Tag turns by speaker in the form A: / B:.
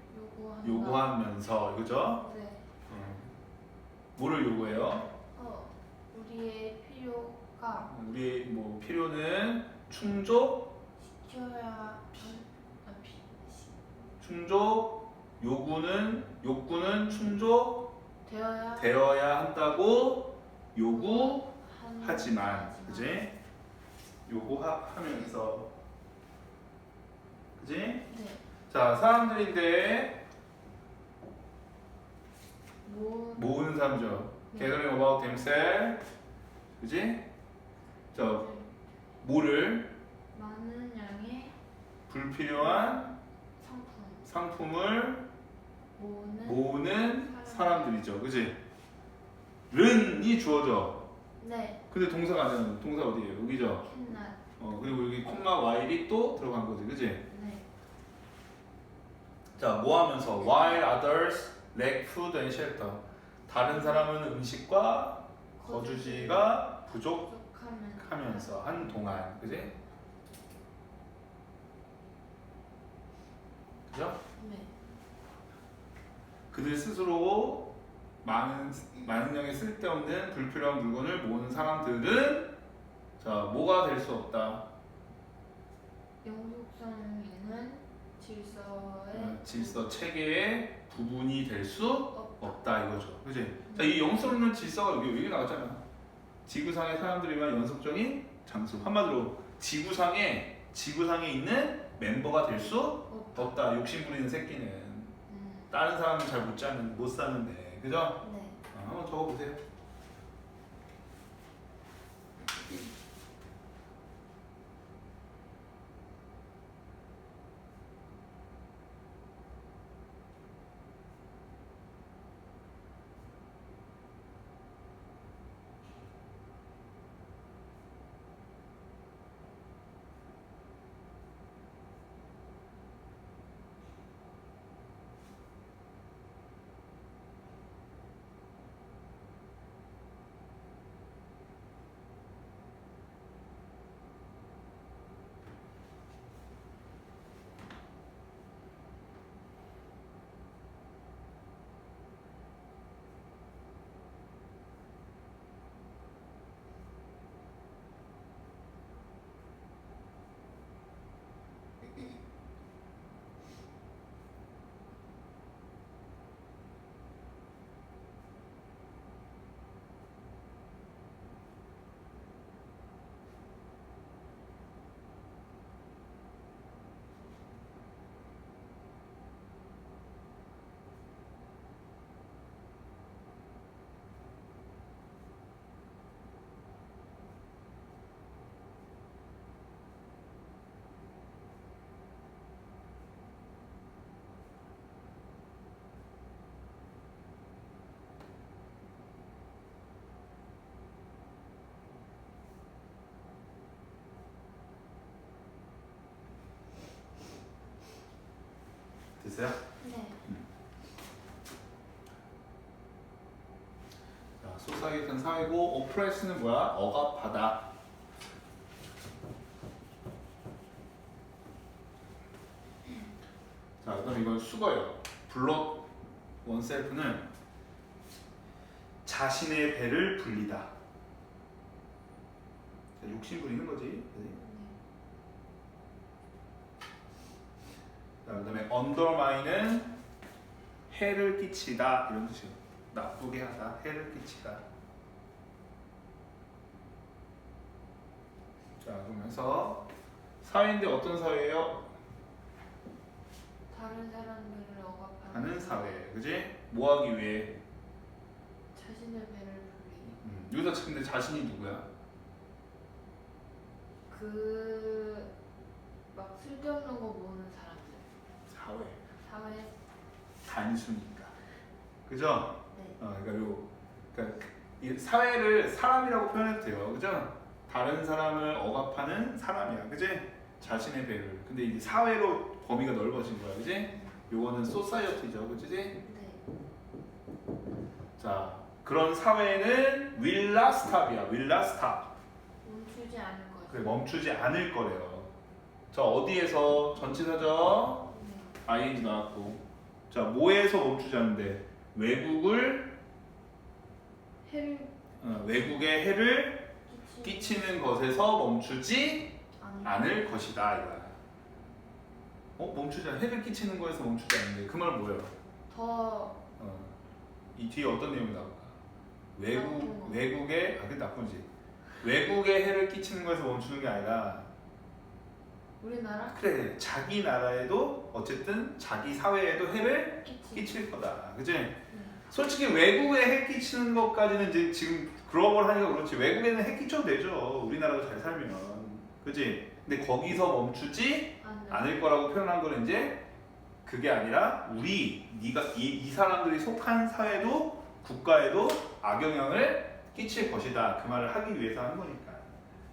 A: 요구한다.
B: 요구하면서 이거죠? 뭐를 요구해요?
A: 어. 우리의 필요가
B: 우리 뭐 필요는 충족,
A: 시켜야 아, 피, 시,
B: 충족, 요구는 욕구는 충족
A: 되어야
B: 되어야 한다고 요구하지만,
A: 하지만.
B: 그지? 요구하면서, 그지?
A: 네.
B: 자 사람들인데
A: 뭐
B: 모으는 사람죠.
A: 네.
B: gathering about themselves, 그지? 자 뭐를
A: 많은 양의
B: 불필요한
A: 상품
B: 상품을
A: 모으는
B: 모으는 사람들이죠. 그지? 른이 주어져.
A: 네.
B: 근데 동사가 아니잖아. 동사 어디에요? 여기죠.
A: 캔낫
B: 어, 그리고 여기 콤마 while이 또 들어간 거지. 그지?
A: 네.
B: 자, 뭐 하면서 while others and shelter. 다른 사람은 음식과 거주지가
A: 부족하면
B: 부족하면서 한 동안. 그지? 그죠?
A: 네.
B: 그들 스스로 많은 많은 양의 쓸데없는 불필요한 물건을 모으는 사람들은 자 뭐가 될 수 없다.
A: 영속성 있는 질서의
B: 어, 질서 체계의 부분이 될 수
A: 없-
B: 없다 이거죠. 그지? 자 이 영속 없는 질서가 여기 여기 나왔잖아. 지구상의 사람들이 위한 연속적인 장소. 한마디로 지구상에 지구상에 있는 멤버가 될 수
A: 없다.
B: 없다. 욕심 부리는 새끼는
A: 음.
B: 다른 사람은 잘 못 자는 못 사는데 그죠?
A: 네.
B: 어, 한번 적어 보세요. 됐어요?
A: 네.
B: 자, 소사이어티는 사회고 오프레스는 뭐야? 억압하다. 자, 그다음 이건 수거예요. 블롯 원셀프는 자신의 배를 불리다. 자, 욕심 부리는 거지. 그지? 자, 그다음에 undermine은 해를 끼치다 이런 뜻이에요. 나쁘게 하다, 해를 끼치다. 자, 그러면서 사회인데 어떤 사회예요?
A: 다른 사람들을 억압하는
B: 하는 사회, 그지? 뭐 하기 위해?
A: 자신의 배를 불리.
B: 음, 여기서 근데 자신이 누구야?
A: 그막 쓸데없는 거 모으는 사람 들.
B: 사회,
A: 사회.
B: 단수니까, 그죠?
A: 네.
B: 어, 그러니까 요, 그러니까 이 사회를 사람이라고 표현해도 돼요, 그죠? 다른 사람을 억압하는 사람이야, 그지? 자신의 배를. 근데 이제 사회로 범위가 넓어진 거야, 그지? 요거는 소사이어티죠, 그지?
A: 네.
B: 자, 그런 사회는 윌라 스탑이야, 윌라 스탑.
A: 멈추지 않을 거죠.
B: 그래, 멈추지 않을 거래요. 자, 어디에서 전치사죠?
A: 네.
B: ing 나왔고. 자, 뭐에서 멈추지 않는데? 외국을
A: 해를
B: 어, 외국의 해를
A: 끼치
B: 끼치는 것에서 멈추지
A: 않을
B: 않을 것이다 이거야. 어 멈추지 않 해를 끼치는 거에서 멈추지 않는데 그 말은 뭐예요?
A: 더
B: 어, 이 뒤에 어떤 내용이 나올까?
A: 나쁜
B: 외국
A: 거.
B: 외국의 아 그게 나쁜지 외국의 해를 끼치는 거에서 멈추는 게 아니라
A: 우리나라
B: 그래 자기 나라에도 어쨌든 자기 사회에도 해를
A: 끼치.
B: 끼칠 거다, 그지?
A: 네.
B: 솔직히 외국에 해 끼치는 것까지는 이제 지금 글로벌 하니까 그렇지 외국에는 해 끼쳐도 되죠 우리나라도 잘 살면 그지 근데 거기서 멈추지
A: 않을.
B: 않을 거라고 표현한 거는 이제 그게 아니라 우리 네가 이, 이 사람들이 속한 사회도 국가에도 악영향을 끼칠 것이다 그 말을 하기 위해서 하는 거니까